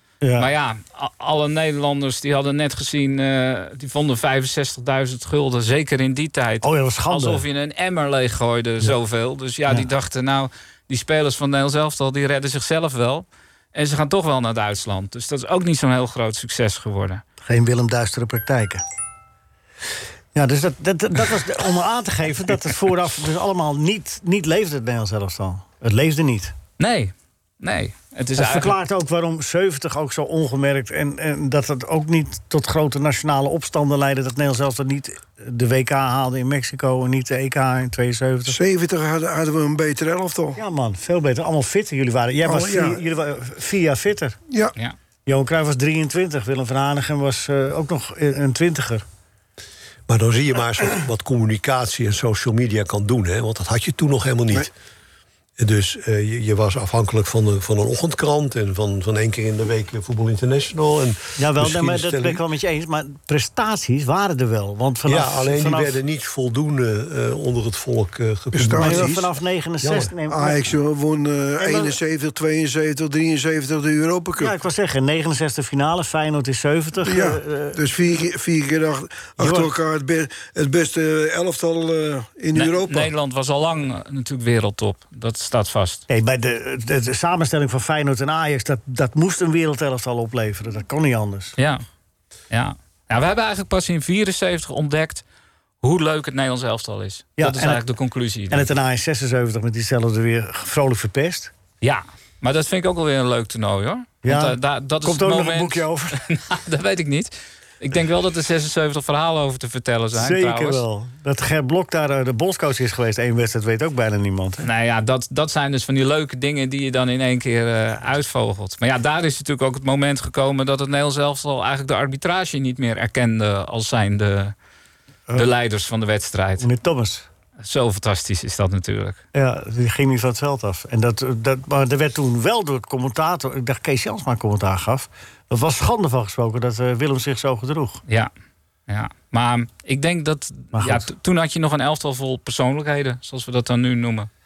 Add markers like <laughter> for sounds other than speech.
Ja. Maar ja, a- alle Nederlanders die hadden net gezien... eh, die vonden 65.000 gulden, zeker in die tijd. Oh ja, dat was schande. Alsof je een emmer leeggooide, zoveel. Dus ja, Ja. die dachten, nou, die spelers van Nederlands elftal... die redden zichzelf wel. En ze gaan toch wel naar Duitsland. Dus dat is ook niet zo'n heel groot succes geworden. Geen Willem Duistere praktijken. Ja, dus dat, dat, dat was de- om aan te geven dat het vooraf dus allemaal niet, niet leefde, het Nederlands elftal. Het leefde niet. Nee, nee. Het is dat eigenlijk... verklaart ook waarom 70 ook zo ongemerkt... En, en dat het ook niet tot grote nationale opstanden leidde... dat Nederland zelfs dat niet de WK haalde in Mexico... en niet de EK in 72. 70 hadden, hadden we een beter elftal. Ja man, veel beter. Allemaal fitter jullie waren. Jij Oh, was ja. vier, jullie waren vier jaar fitter. Ja. Ja. Johan Cruijff was 23. Willem van Hanegem was eh, ook nog een een twintiger. Maar dan zie je maar eens wat, wat communicatie en social media kan doen. Hè? Want dat had je toen nog helemaal niet. Dus eh, je, je was afhankelijk van, de, van een ochtendkrant en van, van één keer in de week eh, Voetbal International. En Ja, wel, nee, misschien maar dat stelling- ben ik wel met je eens. Maar prestaties waren er wel. Want vanaf, ja, alleen vanaf, die werden niet voldoende eh, onder het volk eh Nee, wel, gepubliceerd. vanaf 69. Jammer. maar- Ajax won eh, maar- 71, 72, 73 de Europa Cup. Ja, ik wil zeggen, 69 finale, Feyenoord is 70. Ja, eh, eh, dus vier, keer- vier keer ach- achter Johan. elkaar het, be- het beste elftal eh, in Ne- Europa. Nederland was al lang eh, natuurlijk wereldtop. Dat staat vast. Nee, bij de, de, de samenstelling van Feyenoord en Ajax, dat, dat moest een wereldelftal opleveren. Dat kon niet anders. Ja. ja. ja we hebben eigenlijk pas in 74 ontdekt hoe leuk het Nederlands elftal is. Ja, dat is en eigenlijk het- de conclusie. En het daarna in 76 met diezelfde weer vrolijk verpest. Ja, maar dat vind ik ook wel weer een leuk toernooi hoor. Ja, Want, eh, daar- dat komt is het ook nog een moment... boekje over. <laughs> Nou, dat weet ik niet. Ik denk wel dat er 76 verhalen over te vertellen zijn. Zeker trouwens. wel. Dat Ger Blok daar eh, de bondscoach is geweest, één wedstrijd, weet ook bijna niemand. Nou ja, dat, dat zijn dus van die leuke dingen die je dan in één keer eh, uitvogelt. Maar ja, daar is natuurlijk ook het moment gekomen dat het Nederlands elftal eigenlijk de arbitrage niet meer erkende als zijnde de, de leiders van de wedstrijd. Eh, Meneer Thomas. Zo fantastisch is dat natuurlijk. Ja, die ging niet van het veld af. En dat, eh, dat, maar er werd toen wel door het commentator... Ik dacht Kees Jansma commentaar gaf. Er was schande van gesproken dat eh, Willem zich zo gedroeg. Ja, ja. maar ik denk dat. ja, t- toen had je nog een elftal vol persoonlijkheden, zoals we dat dan nu noemen.